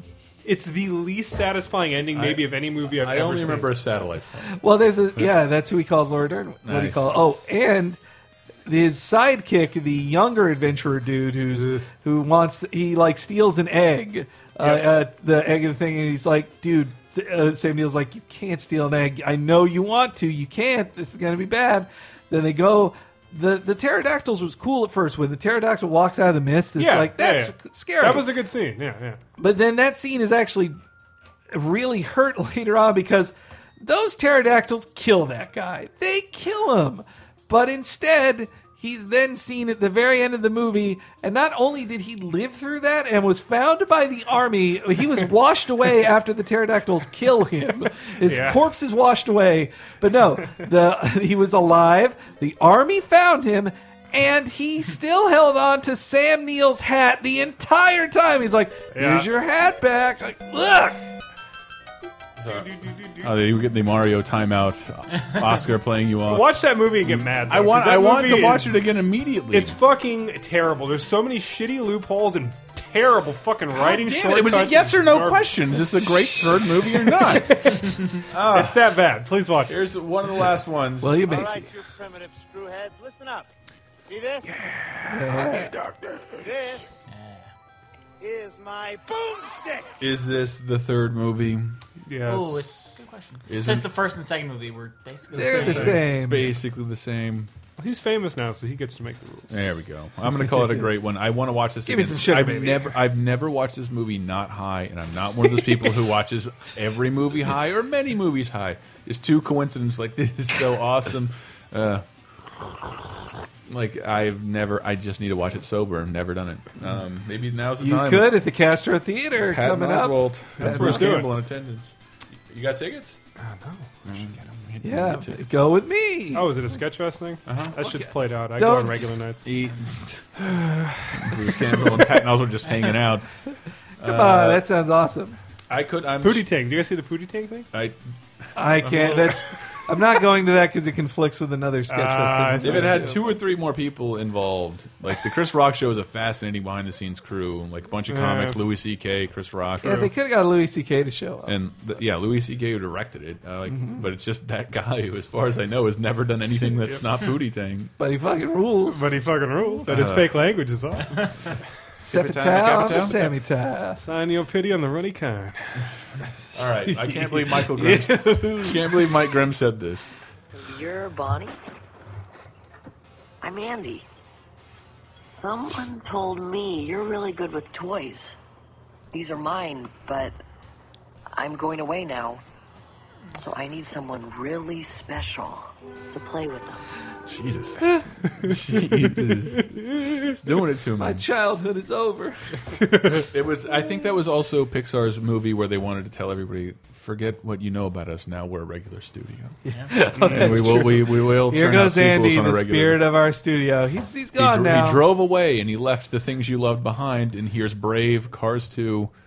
it's the least satisfying ending maybe of any movie I've I ever only seen. remember a satellite. phone. Well, there's a yeah. That's who he calls Laura Dern. What do he Nice. call? Oh, and his sidekick, the younger adventurer dude, Uh-huh. who's who wants he like steals an egg, uh, uh, the egg of the thing, and he's like, dude. Uh, Sam Neill's like, you can't steal an egg. I know you want to. You can't. This is going to be bad. Then they go. The the pterodactyls was cool at first. When the pterodactyl walks out of the mist, it's yeah, like yeah, that's yeah. scary. That was a good scene. Yeah, yeah. But then that scene is actually really hurt later on because those pterodactyls kill that guy. They kill him. But instead, he's then seen at the very end of the movie, and not only did he live through that and was found by the army, he was washed away after the pterodactyls kill him. His Yeah. corpse is washed away. But no, the he was alive. The army found him. And he still held on to Sam Neill's hat the entire time. He's like, Yeah. "Here's your hat back." Like, look, Oh, they were getting the Mario timeout. Oscar playing you off. Watch that movie and get mad. I want- I want to watch it again immediately. It's fucking terrible. There's so many shitty loopholes and terrible fucking writing. damn it, it was a shortcuts yes and or no garbage. question. Is this a great third movie or not? Ah. it's that bad. Please watch. it. Here's one of the last ones. Well, you may All see. right, you primitive screwheads, listen up. See this? Yeah. Okay, doctor. This is my boomstick. Is this the third movie? Yes. Oh, it's good question. Isn't- Since the first and second movie were basically Basically the same. He's famous now, so he gets to make the rules. There we go. I'm going to call it a great one. I want to watch this. Give me again. some sugar, I've baby. never, I've never watched this movie not high, and I'm not one of those people who watches every movie high or many movies high. It's too coincidence. Like this is so awesome. Uh, like I've never. I just need to watch it sober. I've never done it. Um, maybe now's the You time. could at the Castro Theater Patton coming up. Oswalt. Patton That's Bruce Oswalt. Campbell in attendance. You got tickets? no. Yeah, go with me. Oh, is it a sketch fest thing? Uh-huh. That shit's played out. I go Don't- on regular nights. Eat. Bruce Campbell and Patton Oswalt just hanging out. Come on, that sounds awesome. I could. I'm Pootie Tang. Do you guys see the Pootie Tang thing? I. I can't. That's. I'm not going to that because it conflicts with another sketch fest. thing. if it had two or three more people involved, like the Chris Rock show is a fascinating behind the scenes crew, like a bunch of Yeah. comics, Louis C.K., Chris Rock, yeah, they could have got Louis C.K. to show up. and th yeah, Louis C.K. who directed it. Uh, like, Mhm. but it's just that guy who, as far as I know, has never done anything Yep. that's not Pootie Tang. But he fucking rules. But he fucking rules. And his Uh, fake language is awesome. Sepetow on the Sammytow. Sign your pity on the runny kind. All right, I can't believe Michael Grimm. can't believe Mike Grimm said this. You're Bonnie? I'm Andy. Someone told me you're really good with toys. These are mine, but I'm going away now. So I need someone really special to play with them. Jesus. Jesus. He's doing it to me. My childhood is over. it was. I think that was also Pixar's movie where they wanted to tell everybody, forget what you know about us. Now we're a regular studio. Yeah. Oh, and we that's will. We, true. we will. Here churn out goes sequels Andy, on a the regular- spirit Oh, of our studio. He's he's He gone dro- now. He drove away and he left the things you loved behind. And here's Brave, Cars Two,